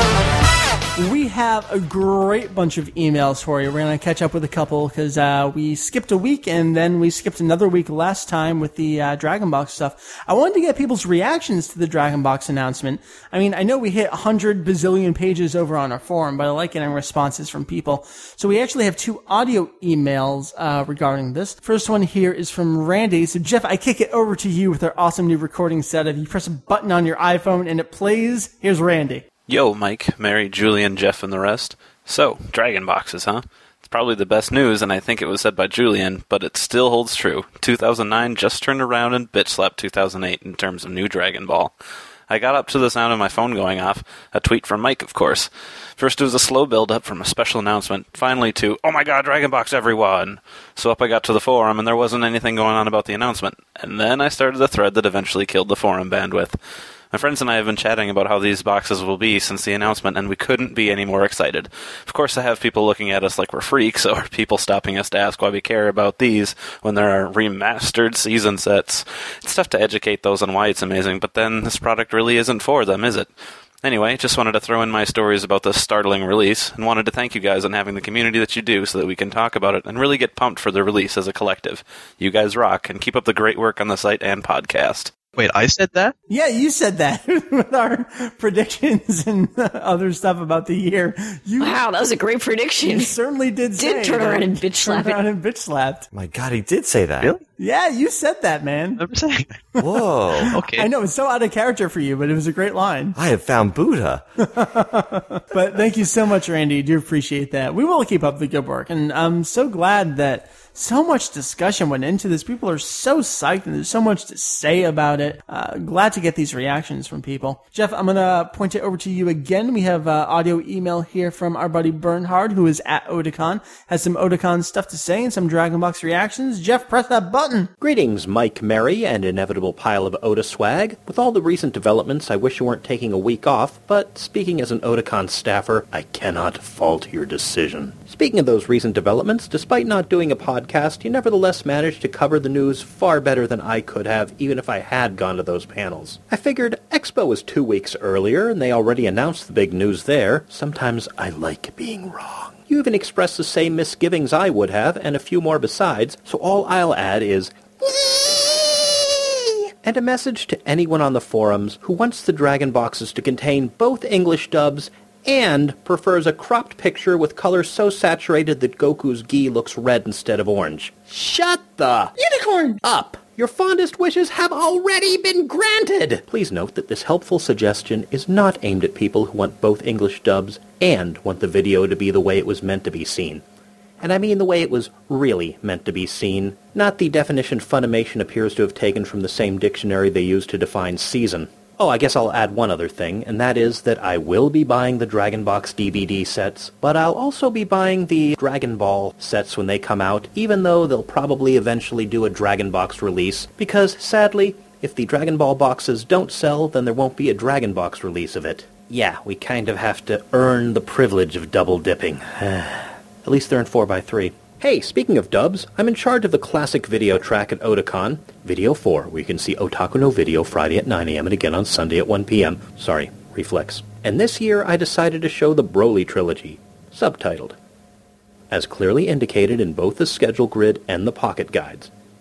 We have a great bunch of emails for you. We're going to catch up with a couple because uh, we skipped a week and then we skipped another week last time with the uh, Dragon Box stuff. I wanted to get people's reactions to the Dragon Box announcement. I mean, I know we hit 100 bazillion pages over on our forum, but I like getting responses from people. So we actually have two audio emails uh, regarding this. First one here is from Randy. So Jeff, I kick it over to you with our awesome new recording setup. You press a button on your iPhone and it plays. Here's Randy. Yo, Mike, Meri, Julian, Jeff, and the rest. So, Dragon Boxes, huh? It's probably the best news, and I think it was said by Julian, but it still holds true. 2009 just turned around and bitch slapped 2008 in terms of new Dragon Ball. I got up to the sound of my phone going off, a tweet from Mike, of course. First it was a slow build up from a special announcement, finally to, oh my god, Dragon Box everyone! So up I got to the forum, and there wasn't anything going on about the announcement. And then I started the thread that eventually killed the forum bandwidth. My friends and I have been chatting about how these boxes will be since the announcement, and we couldn't be any more excited. Of course, I have people looking at us like we're freaks, or people stopping us to ask why we care about these when there are remastered season sets. It's tough to educate those on why it's amazing, but then this product really isn't for them, is it? Anyway, just wanted to throw in my stories about this startling release, and wanted to thank you guys on having the community that you do so that we can talk about it and really get pumped for the release as a collective. You guys rock, and keep up the great work on the site and podcast. Wait, I said that? Yeah, you said that with our predictions and other stuff about the year. You, Wow, that was a great prediction. you certainly did. say turn that. around and bitch slap Turn around and bitch slapped. My God, he did say that. Really? Yeah, you said that, man. I'm saying. Whoa. Okay. I know it's so out of character for you, but it was a great line. I have found Buddha. But thank you so much, Randy. Do appreciate that. We will keep up the good work, and I'm so glad that so much discussion went into this. People are so psyched, and there's so much to say about it. Uh, glad to get these reactions from people. Jeff, I'm gonna point it over to you again. We have uh, audio email here from our buddy Bernhard, who is at Otakon, has some Otakon stuff to say and some Dragon Box reactions. Jeff, press that button. Greetings, Mike Meri and inevitable pile of Oda swag. With all the recent developments, I wish you weren't taking a week off, but speaking as an Otakon staffer, I cannot fault your decision. Speaking of those recent developments, despite not doing a podcast, you nevertheless managed to cover the news far better than I could have, even if I had gone to those panels. I figured Expo was two weeks earlier, and they already announced the big news there. Sometimes I like being wrong. You even expressed the same misgivings I would have, and a few more besides, so all I'll add is and a message to anyone on the forums who wants the Dragon boxes to contain both English dubs and prefers a cropped picture with color so saturated that Goku's gi looks red instead of orange. Shut the unicorn up! Your fondest wishes have already been granted! Please note that this helpful suggestion is not aimed at people who want both English dubs and want the video to be the way it was meant to be seen. And I mean the way it was really meant to be seen, not the definition Funimation appears to have taken from the same dictionary they used to define season. Oh, I guess I'll add one other thing, and that is that I will be buying the Dragon Box DVD sets, but I'll also be buying the Dragon Ball sets when they come out, even though they'll probably eventually do a Dragon Box release, because sadly, if the Dragon Ball boxes don't sell, then there won't be a Dragon Box release of it. Yeah, we kind of have to earn the privilege of double dipping. At least they're in 4x3. Hey, speaking of dubs, I'm in charge of the classic video track at Otakon, Video 4, where you can see Otaku no Video Friday at 9am and again on Sunday at 1pm. Sorry, reflex. And this year I decided to show the Broly trilogy, subtitled. As clearly indicated in both the schedule grid and the pocket guides.